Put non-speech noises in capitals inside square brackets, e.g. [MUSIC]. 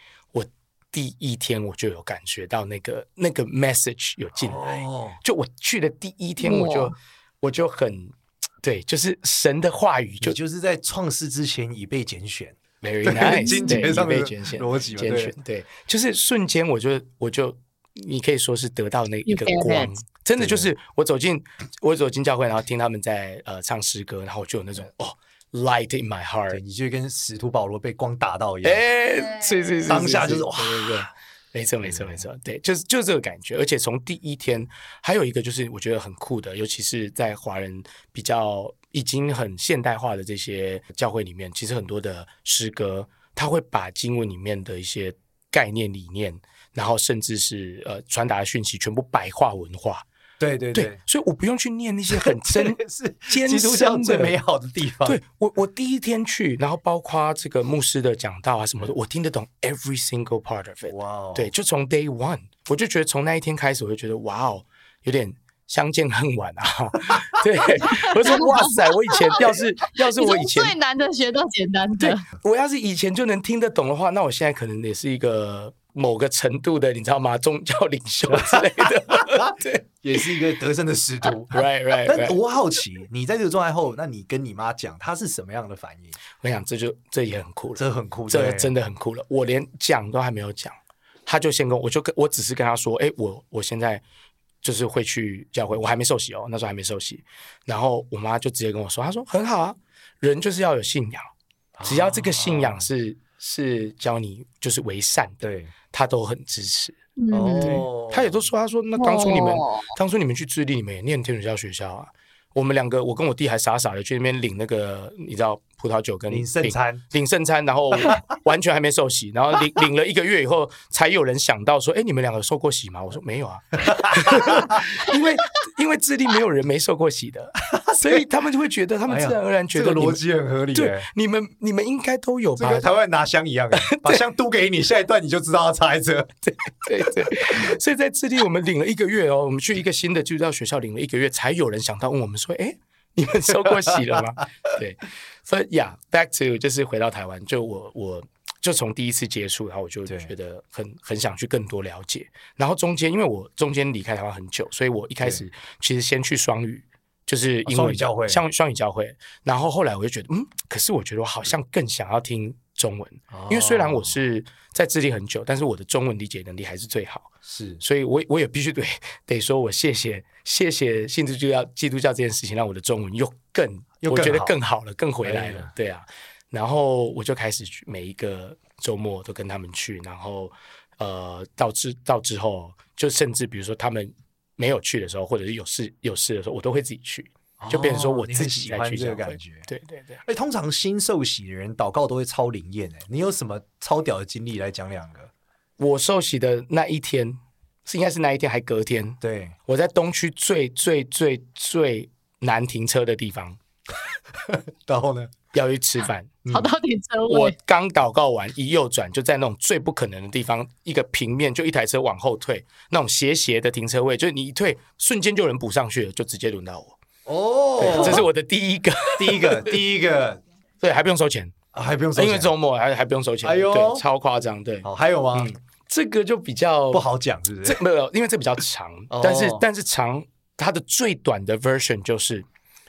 我第一天我就有感觉到那个那个 message 有进来。哦，就我去的第一天，我就我就很对，就是神的话语就就就是在创世之前已被拣选。 very 对 nice，金对钱上面被的拣选逻辑嘛拣对选，对，就是瞬间我就我就你可以说是得到那一 You 个 get 光 it，真的就是我走进我走进教会，然后听他们在呃唱诗歌，然后我就有那种哦 light in my 对， heart，你就跟使徒保罗被光打到一样。哎哎，是是是，当下就是哇对对对没错，没错，没错，对，就是就是这个感觉。而且从第一天，还有一个就是我觉得很酷的，尤其是在华人比较已经很现代化的这些教会里面，其实很多的诗歌，它会把经文里面的一些概念、理念，然后甚至是呃传达的讯息，全部白话文化。对对对，所以我不用去念那些很真 [LAUGHS] 是艰基督教深最的美好的地方。 [LAUGHS] 对我，我第一天去，然后包括这个牧师的讲道啊什么的，我听得懂 every single part of it。哇哦，对，就从 day one，我就觉得从那一天开始，我就觉得哇哦，有点相见恨晚啊。 [LAUGHS] 对，我就 [LAUGHS] 说哇塞，我以前要是要是你我从以前最难的学到简单对的，我要是以前就能听得懂的话，那我现在可能也是一个某个程度的，你知道吗？宗教领袖之类 [LAUGHS] 的。对。啊也是一个得胜的使徒，right [LAUGHS] right 但 right。我好奇，你在这个状态后，那你跟你妈讲，她是什么样的反应？我想这就这也很酷了，这很酷，这对真的很酷了。我连讲都还没有讲，他就先跟我，我就跟我只是跟他说，哎，我我现在就是会去教会，我还没受洗哦，那时候还没受洗。然后我妈就直接跟我说，她说很好啊，人就是要有信仰，只要这个信啊仰是、是教你就是为善的，对。她都很支持。嗯，哦她也都说，她说那当初你们、哦当初你们去智利，你们也念天主教学校啊。我们两个，我跟我弟还傻傻的去那边领那个，你知道葡萄酒跟领圣饼餐，领圣餐，[LAUGHS] 然后完全还没受洗，然后领领了一个月以后，才有人想到说：“哎，你们两个受过洗吗？”我说：“没 [LAUGHS] 有啊， [LAUGHS] 因为因为智利没有人没受过洗的，所以他们就会觉得，他们自然而然觉得哎这个你们逻辑很合理对耶，你们你们应该都有这吧？跟台湾拿香一 [LAUGHS] 样耶，把香嘟给你，下一段你就知道要插在这。 [LAUGHS] 对对，所以在智利我们领了一个月哦，我们去一个新的基督教学校领了一个月，才有人想到问我们说：“哎，你们受过洗了吗？” [LAUGHS] 对，所以呀，back to 就是回到台湾，就我我就从第一次接触，然后我就对觉得很很想去更多了解。然后中间因为我中间离开台湾很久，所以我一开始其实先去双语。就是英文双语教会像双语教会。然后后来我就觉得，嗯，可是我觉得我好像更想要听中文，哦因为虽然我是在智利很久，但是我的中文理解能力还是最好。是所以我我也必须得 [LAUGHS] 得说，我谢谢谢谢信基督教基督教这件事情，让我的中文又更又我更觉得好更好了，更回来哎了呀，对啊。然后我就开始去每一个周末都跟他们去，然后呃，到之到之后，就甚至比如说他们没有去的时候，或者是有事有事的时候，我都会自己去，就变成说哦我你很自己喜再欢去这个教会感觉对对对。哎，通常新受洗的人祷告都会超灵验哎，你有什么超屌的经历来讲两个？我受洗的那一天是应该是那一天，还隔天，对，我在东区最最最最难停车的地方。然后呢？要去吃啊饭。跑到停车我位，刚祷告完，一右转就在那种最不可能的地方，一个平面就一台车往后退，那种斜斜的停车位，就是你一退，瞬间就有人补上去了，就直接轮到我。哦对， [LAUGHS] 这是我的第一个， [LAUGHS] 第一个，第一 [LAUGHS] 个对，还不用收钱，啊还不用收钱，因为周末还还不用收钱，哎呦对，超夸张，对，好，还有吗？嗯，这个就比较不，好讲，是不是这？没有，因为这比较长哦，但是但是长，它的最短的 version 就是